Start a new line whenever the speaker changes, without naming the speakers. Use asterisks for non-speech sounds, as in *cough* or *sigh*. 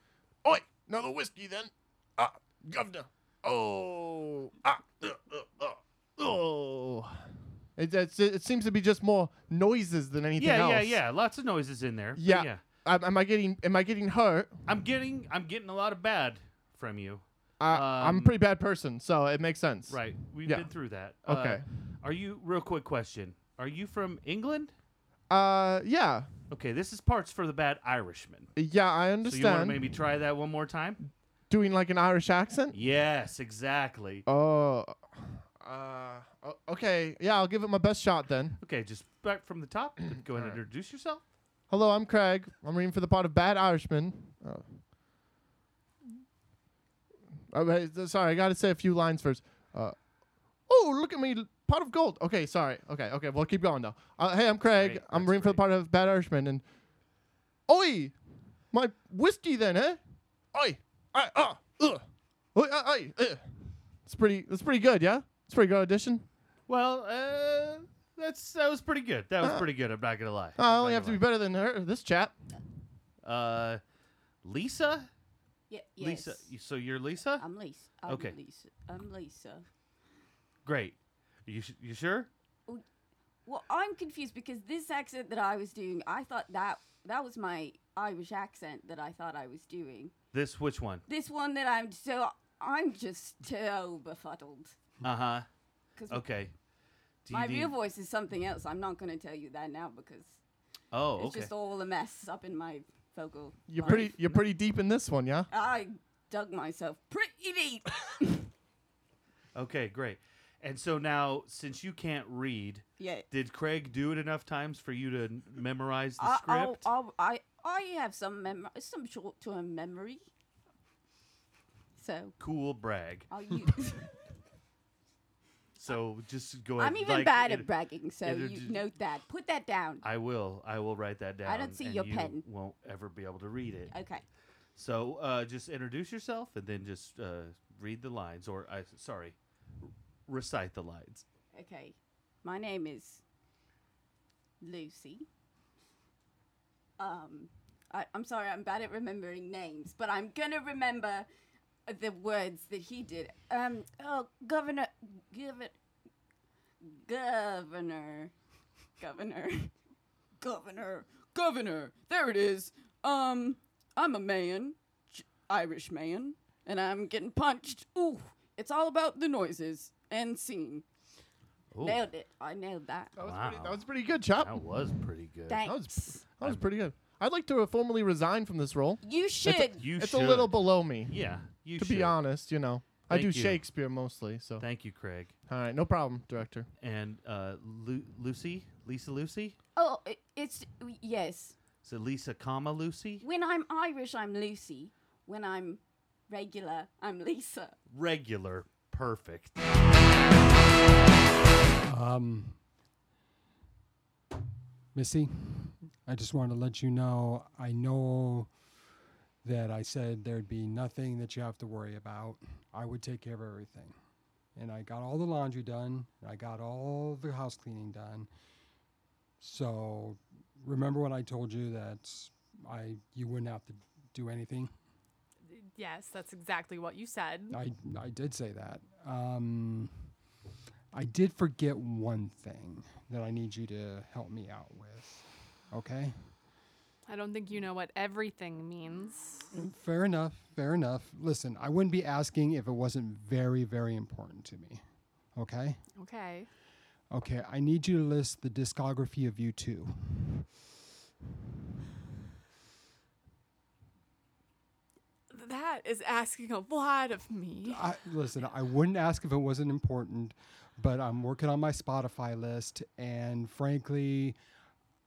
Oi, another whiskey then. Ah, governor. Oh, ah, uh, uh, uh, oh. It, it's- it, seems to be just more noises than anything
Yeah,
else.
yeah, yeah. Lots of noises in there. but
Yeah. Am, am I getting? Am I getting hurt?
I'm getting I'm getting a lot of bad from you.
I, I'm a
Um,
pretty bad person, so it makes sense.
Right. We've
Yeah.
been through that.
Okay.
Uh, are you real quick question? Are you from England?
Uh, yeah,
Okay, this is parts for the bad Irishman.
yeah, I
So you want to
understand.
maybe try that one more time?
Doing like an Irish accent.
Yes, exactly.
Oh. Uh, o- okay. Yeah, I'll give it my best shot then.
Okay, just back from the top. Go ahead and introduce yourself.
Hello, I'm Craig. I'm reading for the part of Bad Irishman. Oh. Oh, wait, th- sorry, I got to say a few lines first. Uh, oh, look at me, l- pot of gold. Okay, sorry. Okay, okay, well, keep going though. Uh, hey, I'm Craig.
Great,
I'm
that's
reading for the
great.
part of Bad Irishman, and oi, my whiskey then, eh? Oi, I, ah, ugh, oi, I, I, ugh. It's pretty. That's pretty good, yeah. It's a pretty good audition.
Well, uh that's that was pretty good. That was pretty good. I'm not gonna lie.
Uh, I only have to be better than her. This chap.
Uh, Lisa,
Yeah,
Lisa.
yes. Um,
you- So you're Lisa.
I'm Lisa. I'm
Okay.
Lisa. I'm Lisa.
Great. You sh- you sure?
Well, I'm confused because this accent that I was doing, I thought that that was my Irish accent that I thought I was doing.
This which one?
This one that I'm so I'm just so befuddled
Uh huh.
because
Okay. Do you
my
need-
real voice is something else. I'm not going to tell you that now because
Oh,
it's
okay.
just all a mess up in my vocal.
You're
line.
pretty. You're pretty deep in this one, yeah.
I dug myself pretty
*laughs*
deep.
okay, great. And so now, since you can't read,
yeah.
did Craig do it enough times for you to n- memorize the
I, I'll,
script?
I'll, I I have some mem- some short term memory. So
cool brag.
I'll
*laughs*
use.
So just go ahead.
I'm even
like,
bad
it-
at bragging, so
it'll
you
ju-
note that. Put that down.
I will. I will write that down.
I don't see
and
your
you
pen.
Won't ever be able to read it.
Okay.
So uh, just introduce yourself and then just uh, read the lines, or I sorry, r- recite the lines.
Okay. My name is Lucy. Um, I, I'm sorry, I'm bad at remembering names, but I'm gonna remember the words that he did. Um, oh, Governor, give it, Governor, Governor, *laughs* Governor, Governor. There it is. Um, I'm a man, J- Irish man, and I'm getting punched. Ooh, it's all about the noises and scene.
Ooh,
Nailed it. I nailed that.
That was, pretty,
Wow.
that was pretty good, Chop.
that was pretty good.
Thanks.
was- Oh, That was pretty good. I'd like to formally resign from this role.
you should.
You
it's
should.
a little below me,
Yeah, you
to
should.
be honest. You know, I
Thank
do
you.
Shakespeare mostly, so
Thank you, Craig.
all right, no problem, director.
And uh, Lu- Lucy, Lisa Lucy?
oh, i- it's yes.
Is it Lisa, comma, Lucy?
When I'm Irish, I'm Lucy. When I'm regular, I'm Lisa.
Regular. Perfect.
Um, Missy, I just wanted to let you know I know that I said there'd be nothing that you have to worry about. I would take care of everything. And I got all the laundry done, and I got all the house cleaning done. So remember when I told you that I you wouldn't have to do anything?
Yes, that's exactly what you said.
I, I did say that. Um, I did forget one thing that I need you to help me out with. Okay?
I don't think you know what everything means.
Fair enough. Fair enough. Listen, I wouldn't be asking if it wasn't very, very important to me. Okay?
Okay.
Okay, I need you to list the discography of U2.
That is asking a lot of me.
I, listen, I wouldn't ask if it wasn't important, but I'm working on my Spotify list, and frankly,